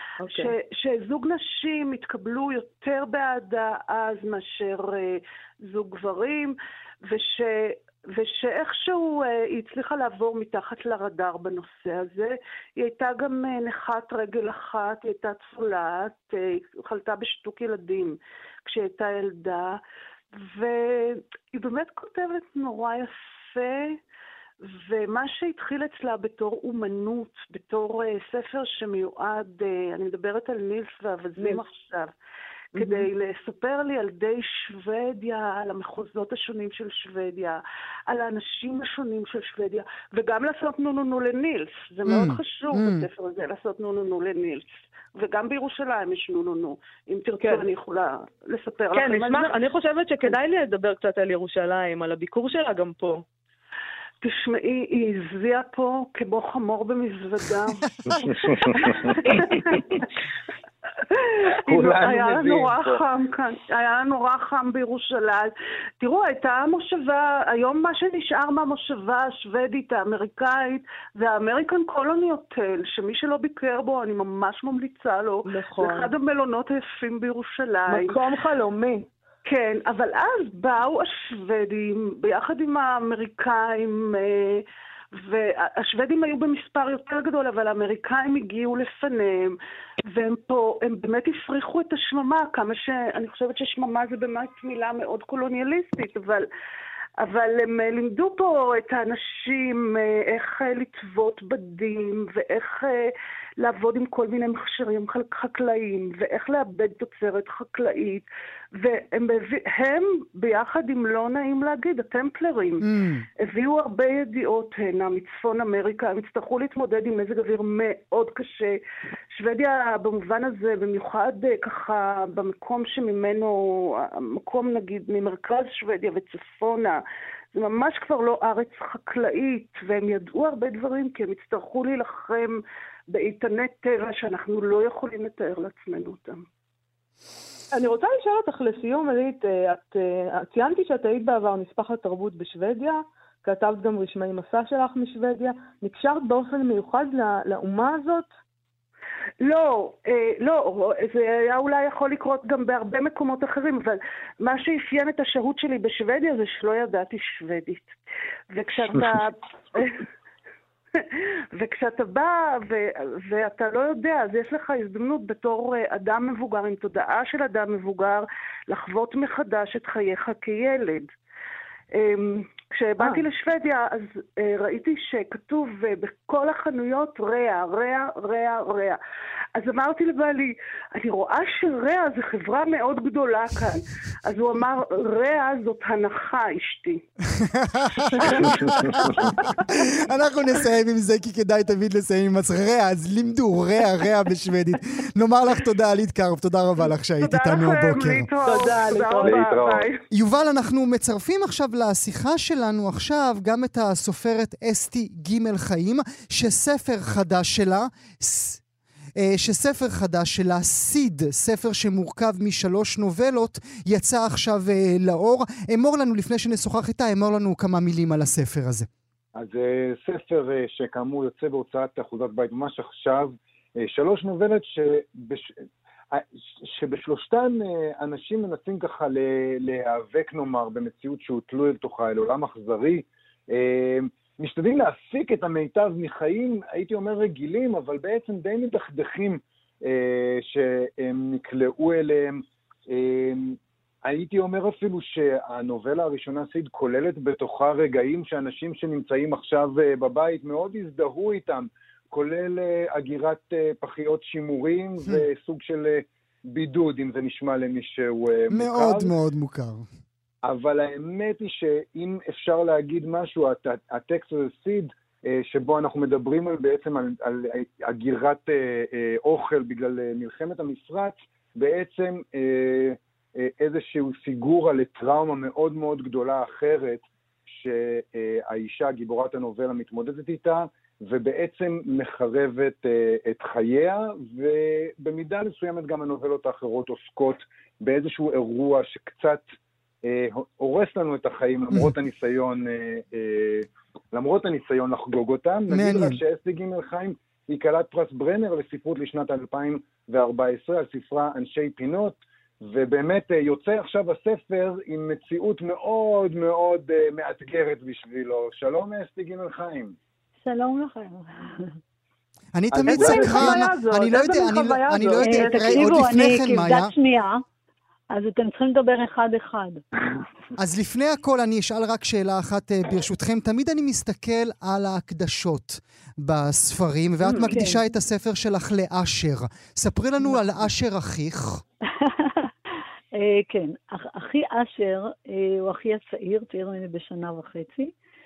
אוקיי. שזוג נשים התקבלו יותר באהדה אז מאשר זוג גברים, וש... ושאיכשהו אה, היא הצליחה לעבור מתחת לרדאר בנושא הזה. היא הייתה גם אה, נכת רגל אחת, היא הייתה צולעת, אה, היא חלתה בשטוק ילדים כשהיא הייתה ילדה, והיא באמת כותבת נורא יפה. ומה שהתחיל אצלה בתור אומנות, בתור uh, ספר שמיועד, uh, אני מדברת על נילס ואווזים עכשיו, כדי לספר לי על די שוודיה, על המחוזות השונים של שוודיה, על האנשים השונים של שוודיה, וגם לעשות נו נו נו לנילס. זה מאוד חשוב בספר הזה לעשות נו נו נו לנילס. וגם בירושלים יש נו נו נו. אם תרצו, כן. אני יכולה לספר כן, לכם. כן, נשמח, אני חושבת שכדאי לי לדבר קצת על ירושלים, על הביקור שלה גם פה. תשמעי, היא הזיעה פה כמו חמור במזוודה. היה לנו נורא חם כאן, היה נורא חם בירושלים. תראו, הייתה המושבה, היום מה שנשאר מהמושבה השוודית, האמריקאית, זה האמריקן קולוני הוטל, שמי שלא ביקר בו, אני ממש ממליצה לו. נכון. זה אחד המלונות היפים בירושלים. מקום חלומי. כן, אבל אז באו השוודים ביחד עם האמריקאים, אה, והשוודים היו במספר יותר גדול, אבל האמריקאים הגיעו לפניהם, והם פה, הם באמת הפריחו את השממה, כמה שאני חושבת ששממה זה באמת מילה מאוד קולוניאליסטית, אבל... אבל הם אה, לימדו פה את האנשים אה, איך לטוות בדים ואיך לעבוד עם כל מיני מכשירים חקלאיים, ואיך לאבד תוצרת חקלאית, והם הם, ביחד עם לא נעים להגיד, הטמפלרים, mm. הביאו הרבה ידיעות הנה מצפון אמריקה, הם יצטרכו להתמודד עם מזג אוויר מאוד קשה. שוודיה במובן הזה, במיוחד אה, ככה במקום שממנו, המקום נגיד ממרכז שוודיה וצפונה, זה ממש כבר לא ארץ חקלאית, והם ידעו הרבה דברים כי הם יצטרכו להילחם באיתני טבע שאנחנו לא יכולים לתאר לעצמנו אותם. אני רוצה לשאול אותך לסיום, אלית, אה, את אה, ציינתי שאת היית בעבר נספח לתרבות בשוודיה, כתבת גם רשמי מסע שלך משוודיה, נקשרת באופן מיוחד לאומה הזאת? לא, אה, לא, זה היה אולי יכול לקרות גם בהרבה מקומות אחרים, אבל מה שאפיין את השהות שלי בשוודיה זה שלא ידעתי שוודית. וכשאתה... וכשאתה בא ו- ואתה לא יודע, אז יש לך הזדמנות בתור אה, אדם מבוגר, עם תודעה של אדם מבוגר, לחוות מחדש את חייך כילד. כשבאתי אה. לשוודיה, אז uh, ראיתי שכתוב uh, בכל החנויות ריאה, ריאה, ריאה, ריאה. אז אמרתי לבעלי, אני רואה שריאה זה חברה מאוד גדולה כאן. אז הוא אמר, ריאה זאת הנחה, אשתי. אנחנו נסיים עם זה, כי כדאי תמיד לסיים עם עצמך. ריאה, אז לימדו, ריאה, ריאה בשוודית. נאמר לך תודה, עלית קרב, תודה רבה לך שהיית איתנו הבוקר. תודה לכם, להתראות. תודה, להתראות. יובל, אנחנו מצרפים עכשיו לשיחה שלנו עכשיו גם את הסופרת אסתי ג' חיים, שספר חדש שלה, אה, שספר חדש שלה, סיד, ספר שמורכב משלוש נובלות, יצא עכשיו אה, לאור. אמור לנו, לפני שנשוחח איתה, אמור לנו כמה מילים על הספר הזה. אז אה, ספר שכאמור יוצא בהוצאת אחוזת בית ממש עכשיו, שלוש נובלות שבש... שבשלושתן אנשים מנסים ככה להיאבק, נאמר, במציאות שהוטלו אל תוכה, אל עולם אכזרי. משתדלים להפיק את המיטב מחיים, הייתי אומר רגילים, אבל בעצם די מדכדכים אה, שהם נקלעו אליהם. אה, הייתי אומר אפילו שהנובלה הראשונה, סיד, כוללת בתוכה רגעים שאנשים שנמצאים עכשיו אה, בבית מאוד הזדהו איתם, כולל אה, אגירת אה, פחיות שימורים hmm. וסוג של אה, בידוד, אם זה נשמע למישהו מוכר. מאוד מאוד מוכר. אבל האמת היא שאם אפשר להגיד משהו, הטקסט הזה סיד, שבו אנחנו מדברים על, בעצם על, על אגירת אוכל בגלל מלחמת המפרץ, בעצם איזשהו פיגורה לטראומה מאוד מאוד גדולה אחרת, שהאישה, גיבורת הנובלה, מתמודדת איתה, ובעצם מחרבת את חייה, ובמידה מסוימת גם הנובלות האחרות עוסקות באיזשהו אירוע שקצת אה, הורס לנו את החיים למרות הניסיון, אה, אה, למרות הניסיון לחגוג אותם. נגיד רק שאסתי ג' חיים היא כלת פרס ברנר לספרות לשנת 2014 על ספרה אנשי פינות, ובאמת יוצא עכשיו הספר עם מציאות מאוד מאוד מאתגרת בשבילו. שלום אסתי ג' חיים. שלום לכם. אני תמיד סקרן, אני לא יודע, אני לא יודע, עוד לפני כן, מאיה. תקשיבו, אני כבדת שמיעה. אז אתם צריכים לדבר אחד-אחד. אז לפני הכל אני אשאל רק שאלה אחת אה, ברשותכם. תמיד אני מסתכל על ההקדשות בספרים, ואת mm, מקדישה כן. את הספר שלך לאשר. ספרי לנו על אשר אחיך. אה, כן, אחי אשר אה, הוא אחי הצעיר, צעיר ממני בשנה וחצי,